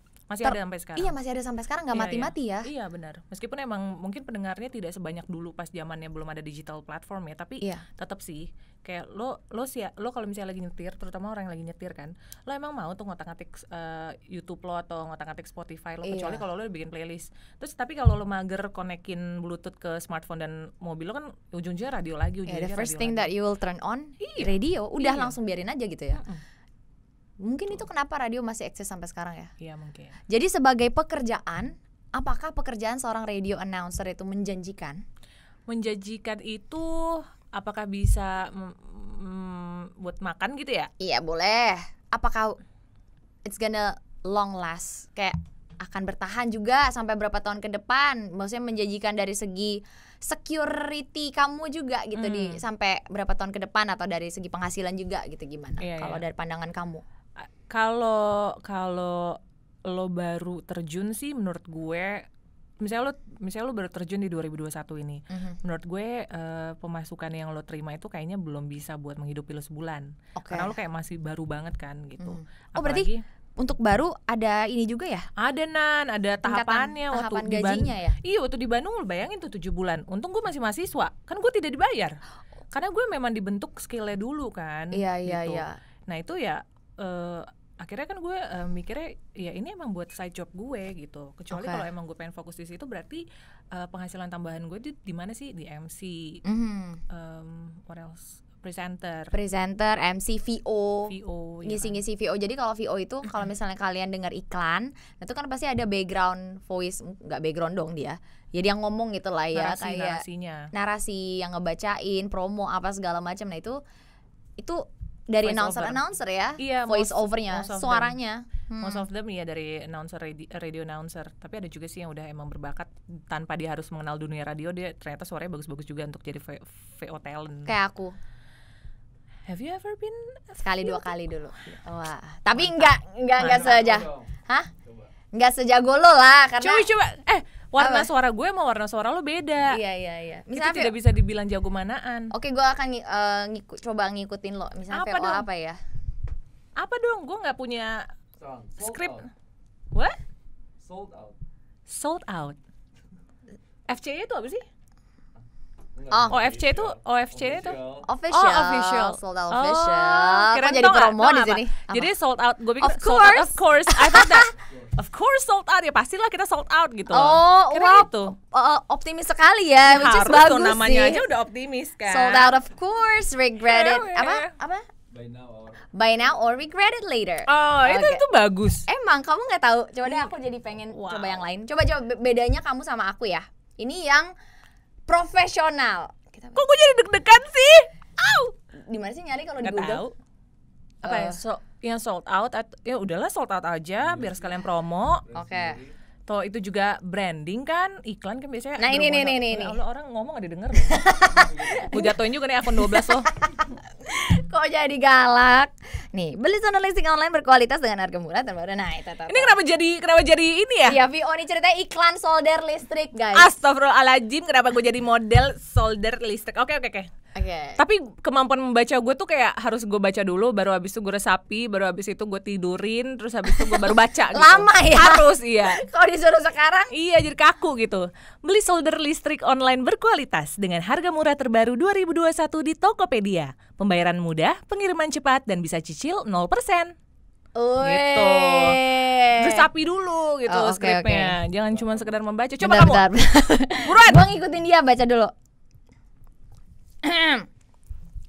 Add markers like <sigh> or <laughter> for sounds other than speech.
Masih ada ter- sampai sekarang. iya masih ada sampai sekarang nggak Iya, mati-mati iya. ya Iya benar. Meskipun emang mungkin pendengarnya tidak sebanyak dulu pas zamannya belum ada digital platform ya, tapi Iya. tetap sih kayak lo lo sih lo kalau misalnya lagi nyetir, terutama orang yang lagi nyetir kan, lo emang mau tuh ngotak-ngatik eh, YouTube lo atau ngotak-ngatik Spotify lo Iya. kecuali kalau lo bikin playlist. Terus tapi kalau lo mager konekin Bluetooth ke smartphone dan mobil lo kan ujung-ujungnya radio lagi, Ya, ujung-ujungnya the radio first thing lagi. that you will turn on Iya. radio udah Iya. langsung biarin aja gitu ya Mm-mm. mungkin itu kenapa radio masih eksis sampai sekarang ya Iya mungkin. Jadi sebagai pekerjaan, apakah pekerjaan seorang radio announcer itu menjanjikan? Menjanjikan itu apakah bisa mm, mm, buat makan gitu ya? Iya boleh. Apakah it's gonna long last? Kayak akan bertahan juga sampai berapa tahun ke depan? Maksudnya menjanjikan dari segi security kamu juga gitu Hmm. di sampai berapa tahun ke depan atau dari segi penghasilan juga gitu gimana? Iya, Kalau iya. dari pandangan kamu? A- kalau kalau lo baru terjun sih menurut gue misalnya lo misalnya lo baru terjun di 2021 ini menurut gue eh, pemasukan yang lo terima itu kayaknya belum bisa buat menghidupi lo sebulan Oke. karena lo kayak masih baru banget kan gitu Mhm. Oh, berarti Apalagi Untuk baru ada ini juga ya? ada nan ada tingkatan tahapannya waktu tahapan di Ban- gajinya ya? iya waktu di Bandung lo bayangin tuh tujuh bulan untung gue masih mahasiswa kan gue tidak dibayar karena gue memang dibentuk skillnya dulu kan Iya iya gitu. iya. Nah itu ya eh, akhirnya kan gue eh, mikirnya ya ini emang buat side job gue gitu. Kecuali Oke. kalau emang gue pengen fokus di situ berarti eh, penghasilan tambahan gue di di mana sih di MC, Mhm. em, what else, presenter, Presenter, MC, VO. VO, ya kan? ngisi-ngisi VO. Jadi kalau VO itu kalau misalnya kalian dengar iklan, itu kan pasti ada background voice, nggak background dong dia. Jadi yang ngomong gitu lah ya, narasi kayak narasinya. narasi yang ngebacain, promo apa segala macam. Nah, itu itu dari Voice announcer over. announcer ya. Iya, voice most- overnya, most of them. suaranya. Hmm. Most of them ya dari announcer radio, radio announcer. Tapi ada juga sih yang udah emang berbakat tanpa dia harus mengenal dunia radio dia ternyata suaranya bagus-bagus juga untuk jadi V- VO talent. Kayak aku Have you ever been a sekali VO dua kali dulu. Wah, tapi enggak enggak enggak seja. Hah? Enggak sejago lo lah karena Coba coba eh warna Apa? suara gue sama warna suara lo beda. Iya, iya, iya. Itu Misalnya Oh. tidak bisa dibilang jago manaan. Oke, gue akan ngi- eh, ngiku- coba ngikutin lo. Misalnya Apa VO dong? apa ya? Apa dong? Gue nggak punya skrip. Script. What? Sold out. Sold out. FCE itu apa sih? Oh. OFC itu OFC itu Official. Oh, official. Sold out official. Oh, Kok keren jadi tau nggak? promo Tau di nggak, sini? Pak? Apa? Jadi sold out. Gue pikir Of sold out, course. of course. I thought <laughs> that of course sold out ya pastilah kita sold out gitu. loh. oh, Kira wow. gitu. Oh, optimis sekali ya, which is Harus bagus dong, namanya sih. aja udah optimis kan. Sold out of course, regret it. Fair, Apa? fair. Apa? By now our By now or regret it later. Oh, itu Oke. itu bagus. Emang kamu nggak tahu? Coba deh aku jadi pengen Wow. coba yang lain. Coba coba be- bedanya kamu sama aku ya. Ini yang profesional. Kita Kok gue jadi deg-degan sih? Au. di mana sih nyari kalau di nggak tahu Google? apa ya Kan Eh. Iya. so- yang sold out at- ya udahlah sold out aja biar sekalian promo brand Oke. sendiri. toh itu juga branding kan iklan kan biasanya Nah, ini, ini, ini, ini, ini. Allah, orang ngomong ada denger <laughs> gue jatuhin juga nih akun 12 <laughs> loh Kok jadi galak? Nih, beli sound listing online berkualitas dengan harga murah terbaru. Nah, itu itu, itu. ini kenapa jadi kenapa jadi ini ya Iya, VO nih ceritanya iklan solder listrik, guys. Astagfirullahaladzim kenapa gue jadi model solder listrik oke oke oke Oke. tapi kemampuan membaca gue tuh kayak harus gue baca dulu baru habis itu gue resapi baru habis itu gue tidurin terus habis itu gue baru <laughs> baca gitu. Lama ya? harus iya Kalau disuruh sekarang, Iya jadi kaku gitu Beli solder listrik online berkualitas Dengan harga murah terbaru 2021 di Tokopedia Pembayaran mudah, pengiriman cepat, dan bisa cicil 0% Wih. Gitu. Terus api dulu gitu Eh. Oh, oke, skripnya Jangan cuma sekedar membaca Coba Bentar, kamu bentar. Buruan. Gua ngikutin dia baca dulu.